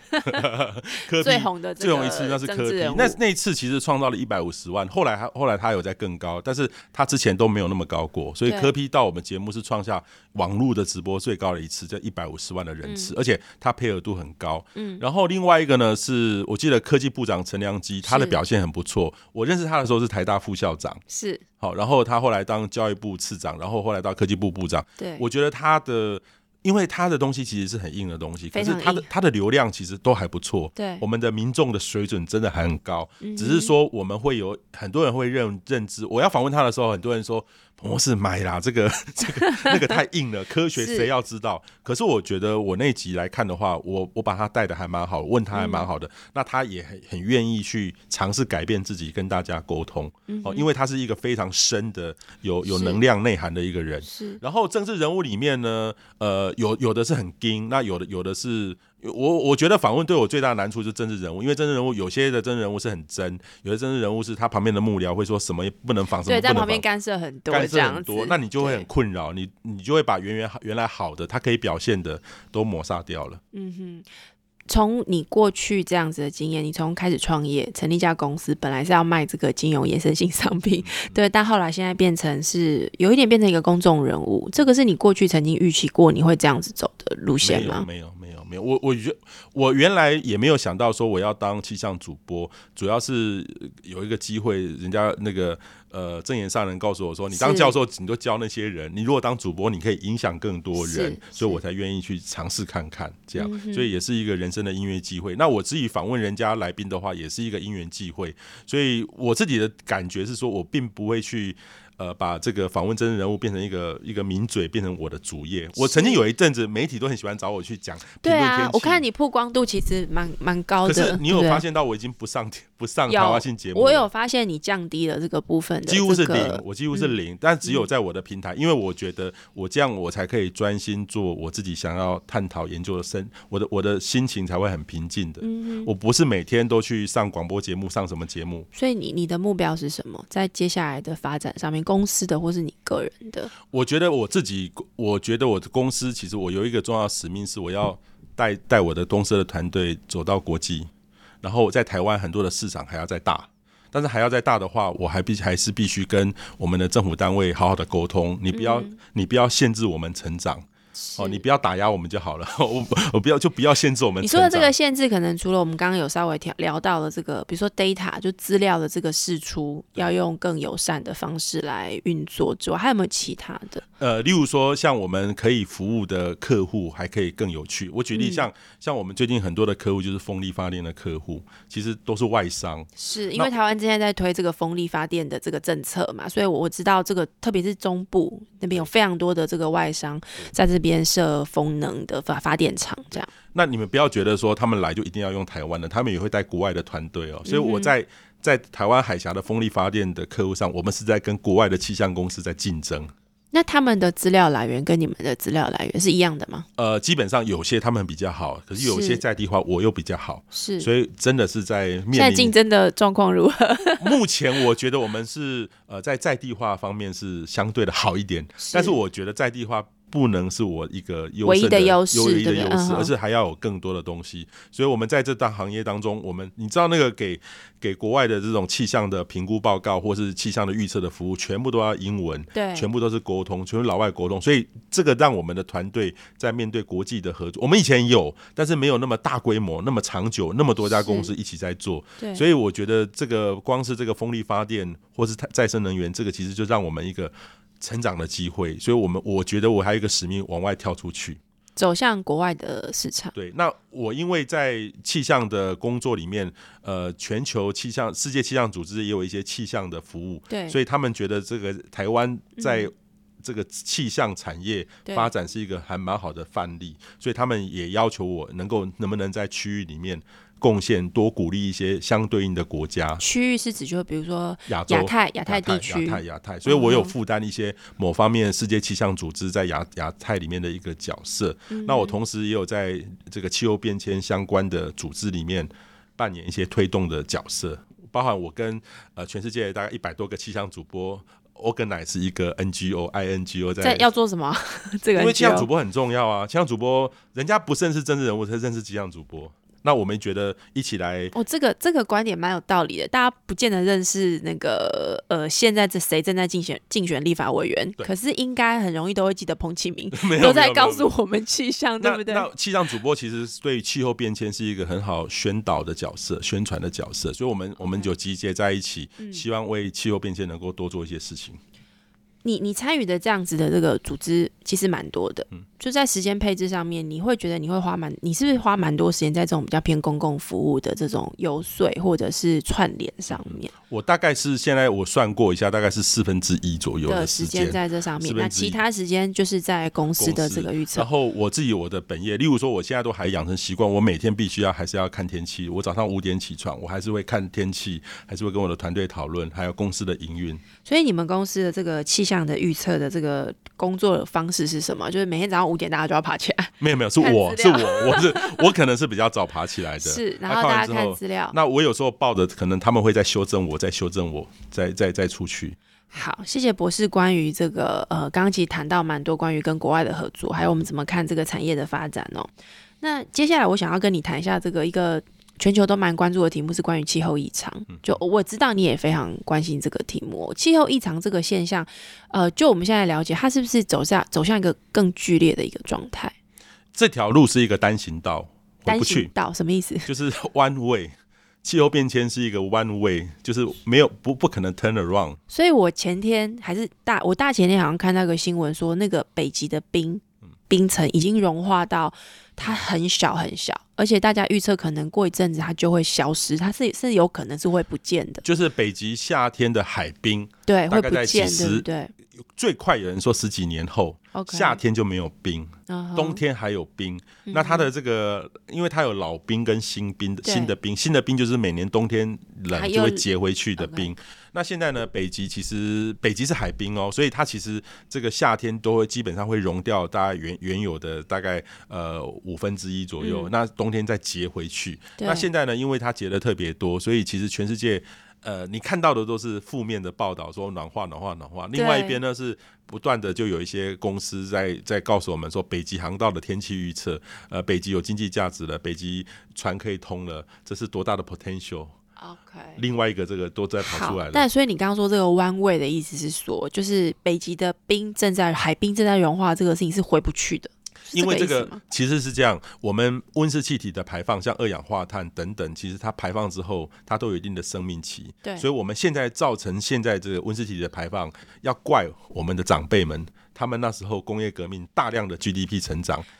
柯皮最红的这最个红一次那是政柯治皮人物，那那一次其实创造了一百五十万，后来他后来他有在更高，但是他之前都没有那么高过，所以对柯皮到我们节目是创下网络的直播最高的一次，叫一百五十万的人次，而且他配合度很高。嗯，然后另外一个呢是我记得科技部长陈良基，他的是表现很不错，我认识他的时候是台大副校长。是好，然后他后来当教育部次长，然后后来到科技部部长。对我觉得他的，因为他的东西其实是很硬的东西，非可常是他的硬他的流量其实都还不错。对嗯我们的民众的水准真的还很高，只是说我们会有很多人会认认知。我要访问他的时候，很多人说彭博士买啦，这个 这个那个太 硬了，科学是谁要知道？可是我觉得我那集来看的话，我我把他带的还蛮好，问他还蛮好的，嗯那他也很很愿意去尝试改变自己，跟大家沟通。哦，因为他是一个非常深的、有有嗯是能量内涵的一个人。是然后政治人物里面呢，呃，有有的是很硬，那有的有的是。我我觉得访问对我最大的难处就是政治人物，因为政治人物有些的政治人物是很真，有些政治人物是他旁边的幕僚会说什么也不能仿，什么对，不在能仿旁边干涉很多，干这涉样很子多，，那你就会很对困扰，你你就会把原原原来好的，他可以表现的都抹杀掉了。嗯哼。从你过去这样子的经验，你从开始创业成立一家公司，本来是要卖这个金融衍生性商品，嗯对，但后来现在变成是有一点变成一个公众人物，这个是你过去曾经预期过你会这样子走的路线没有吗？没有没有没有，我我原我原来也没有想到说我要当气象主播，主要是呃有一个机会，人家那个呃正言上人告诉我说，你当是教授你就教那些人，你如果当主播，你可以影响更多人是，所以我是才愿意去尝试看看这样，嗯哼所以也是一个人生的音乐机会。那我自己访问人家来宾的话，也是一个因缘际会，所以我自己的感觉是说我并不会去。呃，把这个访问真人人物变成一个一个名嘴，变成我的主业。我曾经有一阵子，媒体都很喜欢找我去讲。对评论天啊气，我看你曝光度其实蛮蛮高可的，是你有对不对发现到我已经不上不上有谈话性节目了，我有发现你降低了这个部分的、几乎是这零个，嗯我几乎是零，但只有在我的平台，因为我觉得我这样我才可以专心做我自己想要探讨研究的深，我的我的心情才会很平静的。嗯我不是每天都去上广播节目，上什么节目，所以你你的目标是什么？在接下来的发展上面，公司的或是你个人的，我觉得我自己，我觉得我的公司其实我有一个重要的使命，是我要带带我的公司的团队走到国际，然后在台湾很多的市场还要再大。但是还要再大的话，我还必还是必须跟我们的政府单位好好的沟通。你不要、嗯你不要限制我们成长哦，你不要打压我们就好了。 我不我不要就不要限制我们你成说长。的这个限制，可能除了我们刚刚有稍微聊聊到了这个，比如说 data 就资料的这个释出，要用更友善的方式来运作之外，还有没有其他的？呃，例如说，像我们可以服务的客户还可以更有趣。我举例嗯像，像、我们最近很多的客户就是风力发电的客户，其实都是外商。是因那为台湾之前在推这个风力发电的这个政策嘛，所以我知道这个，特别是中部那边有非常多的这个外商在这边设风能的发发电厂，这样那你们不要觉得说他们来就一定要用台湾的，他们也会带国外的团队嗯哦。所以我在、在台湾海峡的风力发电的客户上，我们是在跟国外的气象公司在竞争。那他们的资料来源跟你们的资料来源是一样的吗？呃，基本上有些他们比较好，可是有是些在地化我又比较好，是，所以真的是在现在面竞临。争的状况如何？目前我觉得我们是呃在在地化方面是相对的好一点，但是我觉得在地化不能是我一个优唯一胜的优势唯一的对优不对势，嗯而是还要有更多的东西。所以我们在这档行业当中，我们你知道那个给给国外的这种气象的评估报告或是气象的预测的服务，全部都要英文。对全部都是沟通，全部老外沟通，所以这个让我们的团队在面对国际的合作，我们以前有，但是没有那么大规模、那么长久、那么多家公司一起在做，对所以我觉得这个光是这个风力发电或是再生能源，这个其实就让我们一个成长的机会。所以我们我觉得我还有一个使命往外跳出去。走向国外的市场。对，那我因为在气象的工作里面，呃，全球气象、世界气象组织也有一些气象的服务，对嗯所以他们觉得这个台湾在这个气象产业对发展是一个还蛮好的范例，所以他们也要求我能够能不能在区域里面贡献，多鼓励一些相对应的国家。区域是指就比如说亚洲、亚太、亚太地亚区嗯太、亚太，所以我有负担一些某方面世界气象组织在亚亚太里面的一个角色。嗯那我同时也有在这个气候变迁相关的组织里面扮演一些推动的角色，包含我跟呃全世界大概一百多个气象主播。organize 一个 NGO、INGO 在在要做什么？ 这个因为气象 NGO 主播很重要啊，气象主播人家不认识政治人物，他认识气象主播。那我们觉得一起来哦，这个这个观点蛮有道理的。大家不见得认识那个呃，现在这谁正在竞选竞选立法委员，对可是应该很容易都会记得彭启明 没有都没在有告没有诉我们气象， 对那不对？那气象主播其实对气候变迁是一个很好宣导的角色、宣传的角色，所以我嗯们我们就集结在一起，希望为气候变迁能够多做一些事情。你你参与的这样子的这个组织其实蛮多嗯的，就在时间配置上面，你会觉得你会花蛮，你是不是花蛮多时间在这种比较偏公共服务的这种游说或者是串联上面我大概是现在我算过一下，大概是四分之一左右的时时间间。在这上面四，分那之一其他时间就是在公司的公司这哦个预测然。后我自己我的本业，例如说我现在都还养成习惯，我每天必须要还是要看天气。我早上五点起床，我还是会看天气，还是会跟我的团队讨论，还有公司的营运。所以你们公司的这个气象的预测的这个工作方式是什么？就是每天早上五五点大家就要爬起来，没有没有，是我 看是资料我，我是我可能是比较早爬起来 的。是，那然后看完大之家后看资料。那我有时候抱的，可能他们会再修正我，再修正我，再再再出去。好，谢谢博士关于这个呃，刚刚其实谈到蛮多关于跟国外的合作，还有我们怎么看这个产业的发展哦。那接下来我想要跟你谈一下这个一个全球都蛮关注的题目是关于气候异常。嗯就我知道你也非常关心这个题目哦，气候异常这个现象，呃，就我们现在了解，它是不是走向走向一个更剧烈的一个状态？这条路是一个单行道，回单不行去，道什么意思？就是 one way。气候变迁是一个 one way，就是没有不不可能 turn around。所以我前天还是大我大前天好像看到个新闻说，那个北极的冰嗯冰层已经融化到它很小很小，而且大家预测可能过一阵子它就会消失，它是是有可能是会不见的，就是北极夏天的海冰，对，大会概不在见， 70对不对最快有人说十几年后？OK，夏天就没有冰，嗯哼嗯冬天还有冰。那它的这个，因为它有老冰跟新冰，对新的冰，新的冰就是每年冬天还冷有就会结回去的冰。那现在呢，北极其实北极是海冰哦，所以它其实这个夏天都会基本上会融掉大概原原有的大概呃五分之一左嗯右，那冬天再结回去。对那现在呢，因为它结的特别多，所以其实全世界。呃，你看到的都是负面的报道，说暖化、暖化、暖化。另外一边呢是不断的就有一些公司在在告诉我们说，北极航道的天气预测，呃，北极有经济价值了，北极船可以通了，这是多大的 potential。 OK。另外一个这个都在跑出来了但。所以你刚刚说这个弯位的意思是说，就是北极的冰正在海冰正在融化，这个事情是回不去的，是因为这意思个吗其实是这样，我们温室气体的排放，像二氧化碳等等，其实它排放之后，它都有一定的生命期。对所以我们现在造成现在这个温室气体的排放，要怪我们的长辈们，他们那时候工业革命大量的 GDP 成长，